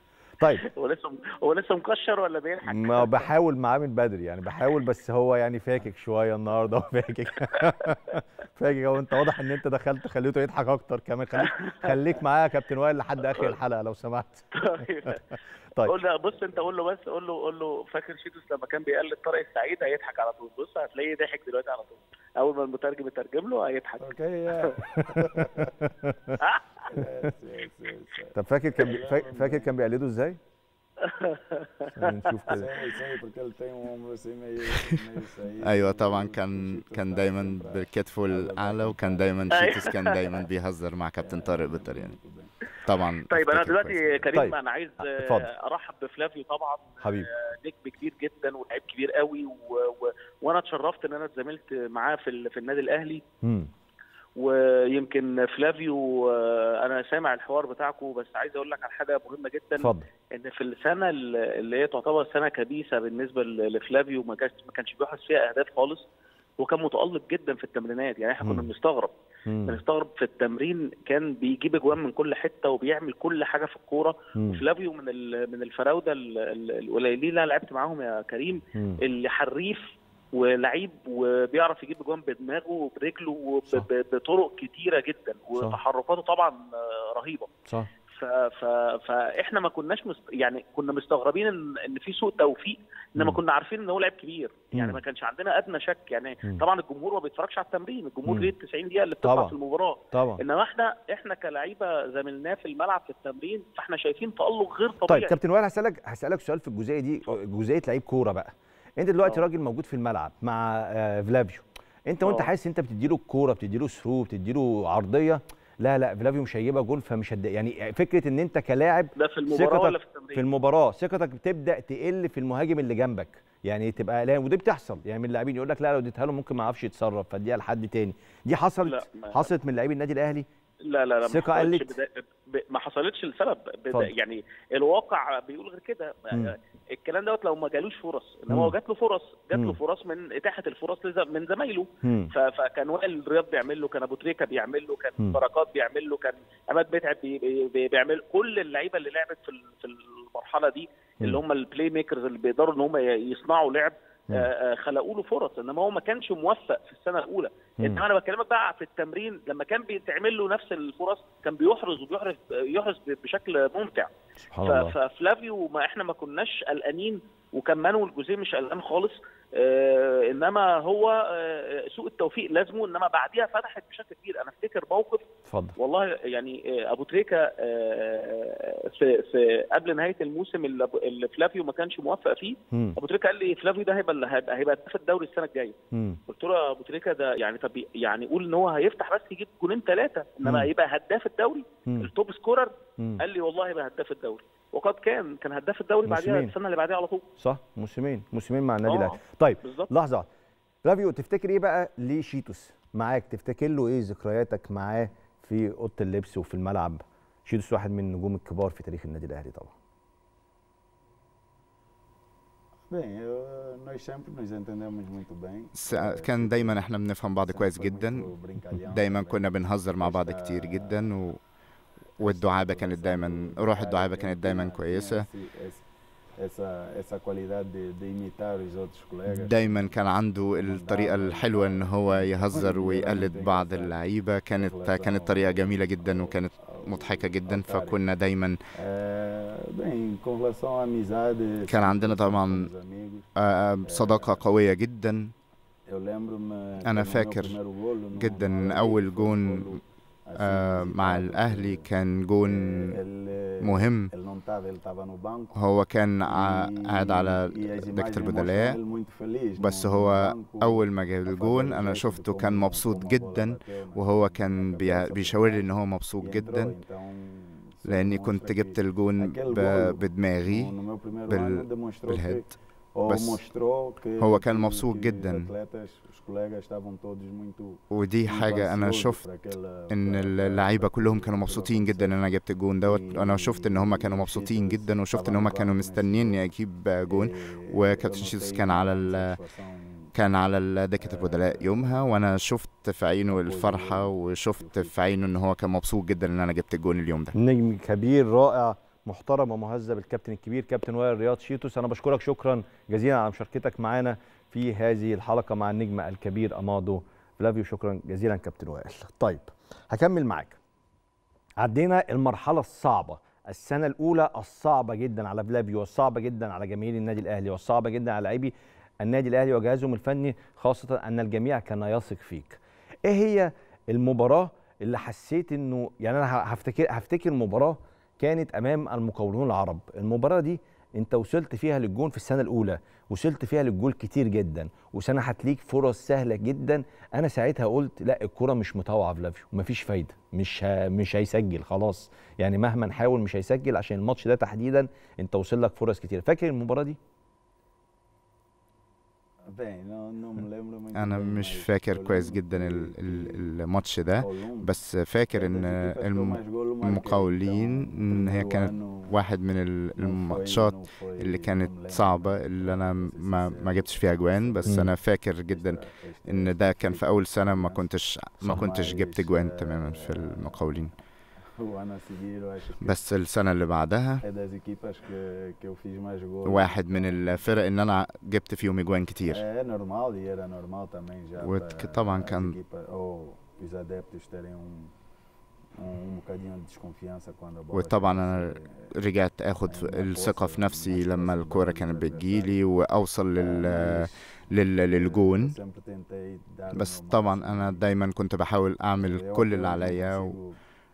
طيب. هو لسه هو لسه مكشر ولا بيضحك؟ ما بحاول معاه من بدري يعني بحاول بس هو يعني فاكك شوية النهارده فاكك. فاكك. هو انت واضح ان انت دخلت خليته يضحك أكتر كمان. خليك خليك معايا يا كابتن وائل لحد آخر الحلقة لو سمحت. طيب. طيب. قول له بص انت قول له بس قول له قول له فاكر شيتوس لما كان بيقلد طارق السعيد هيضحك على طول. بص هتلاقيه ضحك دلوقتي على طول. أول ما المترجم يترجم له هيضحك. طب فاكر كان فاكر كان بيقلده إزاي؟ نشوف كده أيوه طبعا كان كان دايما بكتفه الاعلى وكان دايما أيوة. شيتوس كان دايما بيهزر مع كابتن طارق بالطريقة دي طبعا طيب أنا. دلوقتي كريم طيب. أنا عايز آه،. أرحب بفلافيو طبعا حبيبي آه، نجم كبير جدا ولاعيب كبير قوي و... و... وأنا اتشرفت إن أنا اتزاملت معاه في ال... في النادي الأهلي ويمكن فلافيو آه، أنا سامع الحوار بتاعكم بس عايز أقول لك على حاجة مهمة جدا اتفضل إن في السنة اللي هي تعتبر سنة كبيسة بالنسبة لفلافيو ما كانش ما كانش بيحرز فيها أهداف خالص وكان متألق جدا في التمرينات يعني إحنا كنا. بنستغرب. بنستغرب في التمرين كان بيجيب أجوان من كل حتة وبيعمل كل حاجة في الكورة. فلافيو من من الفراودة ال- ال- القليلين اللي أنا لعبت معاهم يا كريم. اللي حريف ولعيب وبيعرف يجيب جوان بدماغه وبرجله بطرق كتيرة جدا وتحركاته طبعا آه، رهيبة. صح. ف... ف... فإحنا ما كناش مست... يعني كنا مستغربين ان إن في سوء توفيق إنما. كنا عارفين إن هو لاعب كبير. يعني. ما كانش عندنا أدنى شك. يعني مم. طبعا الجمهور ما بيتفرجش على التمرين الجمهور. ليه ال 90 دقيقة اللي بتطلع. في المباراة. طبعا. إنما إحنا إحنا كلعيبة زميلناه في الملعب في التمرين فإحنا شايفين تألق غير طيب طبيعي كابتن وائل هسألك هسألك سؤال في الجزئية دي. جزئية لعيب كورة بقى. انت دلوقتي آه. راجل موجود في الملعب مع آه، فلافيو. انت وانت آه. حاسس انت بتديله الكورة بتديله ثرو بتديله عرضية؟ لا لا فلافيو مش هيجيبها جول فمش هد... يعني فكرة إن أنت كلاعب ده في المباراة ولا في ثقتك التمرين؟ في المباراة. ثقتك بتبدأ تقل في المهاجم اللي جنبك. يعني تبقى لا ودي بتحصل. يعني من اللاعبين يقول لك لا لو اديتها له ممكن ما يعرفش يتصرف فاديها لحد تاني. دي حصلت؟ حصلت من لاعبي النادي الأهلي؟ لا لا لا حصلتش قلت؟ بدا... ب... ما حصلتش لسبب بدا... يعني الواقع بيقول غير كده. الكلام دوت لو ما جالوش فرص انما. هو جات له فرص جات. له فرص من إتاحة الفرص لز... من زمايله. ف... فكان وائل رياض بيعمل له كان أبو تريكة بيعمل له. كان بركات بيعمل له كان عماد متعب بي... بي... بي- بيعمل كل اللعيبة اللي لعبت في في المرحلة دي اللي. هم البلاي ميكرز اللي بيقدروا إن هم يصنعوا لعب خلقوا له فرص إنما هو ما كانش موفق في السنة الأولى. إنما أنا بكلمك بقى في التمرين لما كان بيتعمل له نفس الفرص كان بيحرز وبيحرز يحرز بشكل ممتع. سبحان الله. ففلافيو ما إحنا ما كناش قلقانين وكان مانويل جوزيه مش قلقان خالص. آه إنما هو آه سوء التوفيق لازمه إنما بعديها فتحت بشكل كبير أنا أفتكر موقف اتفضل والله يعني آه أبو تريكة آه في في قبل نهاية الموسم اللي فلافيو ما كانش موفق فيه مم. أبو تريكة قال لي فلافيو ده هيبقى هيبقى هيبقى هداف الدوري السنة الجاية. قلت له يا أبو تريكة ده يعني طب يعني قول إن هو هيفتح بس يجيب جولين ثلاثة مم. انما هيبقى هداف الدوري. التوب سكورر مم. قال لي والله هيبقى هداف الدوري وقد كان كان هداف الدوري بعديها. السنة اللي بعديها على طول صح موسمين موسمين مع النادي آه. الاهلي طيب بالظبط لحظة. فلافيو تفتكر إيه بقى لشيتوس معاك تفتكر له إيه ذكرياتك معاه في أوضة اللبس وفي الملعب شيتوس واحد من النجوم الكبار في تاريخ النادي الأهلي طبعا Bem, eu- nós sempre nos entendemos muito bem. س- كان دايما إحنا بنفهم بعض كويس جدا دايما. كنا بنهزر مع بعض كتير جدا و... والدعابة كانت دايما روح الدعابة كانت دايما colegas. دايما كان عنده الطريقة الحلوة إن هو يهزر ويقلد بعض اللعيبة كانت كانت طريقة جميلة جدا وكانت مضحكة جدا فكنا دايما. كان عندنا طبعا amigos. آه، صداقة قوية جدا meu فاكر جدا um جون آه، آه، مع الأهلي كان جون مهم. هو كان قاعد على دكة البدلاء. بس هو أول ما جاب الجون أنا شفته كان مبسوط جدا وهو كان بيشاور لي إن هو مبسوط جدا لأني كنت جبت الجون بدماغي بالهيد. بس هو كان مبسوط جدا. ودي حاجة أنا شفت إن اللعيبة كلهم كانوا مبسوطين جدا إن أنا جبت الجون دوت. أنا شفت إن هم كانوا مبسوطين جدا وشفت إن هم كانوا مستنيين إني أجيب جون. Eh, وكابتن شيتوس كان على ال- كان على دكة البدلاء يومها. وأنا شفت في عينه الفرحة وشفت في عينه إن هو كان مبسوط جدا إن أنا جبت الجون اليوم ده. نجم كبير رائع. محترم ومهذب الكابتن الكبير كابتن وائل رياض شيتوس. أنا بشكرك شكرا جزيلا على مشاركتك معنا في هذه الحلقة مع النجم الكبير أمادو فلافيو. شكرا جزيلا كابتن وائل. طيب هكمل معاك. عدينا المرحلة الصعبة السنة الأولى الصعبة جدا على فلافيو والصعبه جدا على جماهير النادي الأهلي والصعبه جدا على لاعبي النادي الأهلي وجهازهم الفني خاصة أن الجميع كان يثق فيك. إيه هي المباراة اللي حسيت إنه يعني أنا هفتكر هفتكر مباراه كانت أمام المقاولون العرب. المباراة دي أنت وصلت فيها للجون في السنة الأولى وصلت فيها للجول كتير جدا وسنحت ليك فرص سهلة جدا. أنا ساعتها قلت لا الكرة مش مطوعه فلافيو مفيش فايدة مش. مش هيسجل خلاص. يعني مهما نحاول مش هيسجل عشان الماتش ده تحديدا أنت وصل لك فرص كتير فاكر المباراة دي؟ أنا مش فاكر كويس جدا الماتش ده بس فاكر ان. المقاولين ان هي كانت واحد من الماتشات اللي كانت bem, اللي أنا ما. ما جبتش فيها جوان بس. أنا فاكر جدا ان ده كان في اول سنة ما كنتش ما. كنتش جبت mas, جوان eh, تماما في المقاولين بس السنة اللي بعدها واحد من الفرق إن أنا جبت فيهم إجوان كتير. وطبعا كان وطبعا أنا رجعت اخد الثقة في نفسي لما الكورة كانت بتجيلي وأوصل لل للجون. بس طبعا أنا دايما كنت بحاول أعمل كل اللي عليا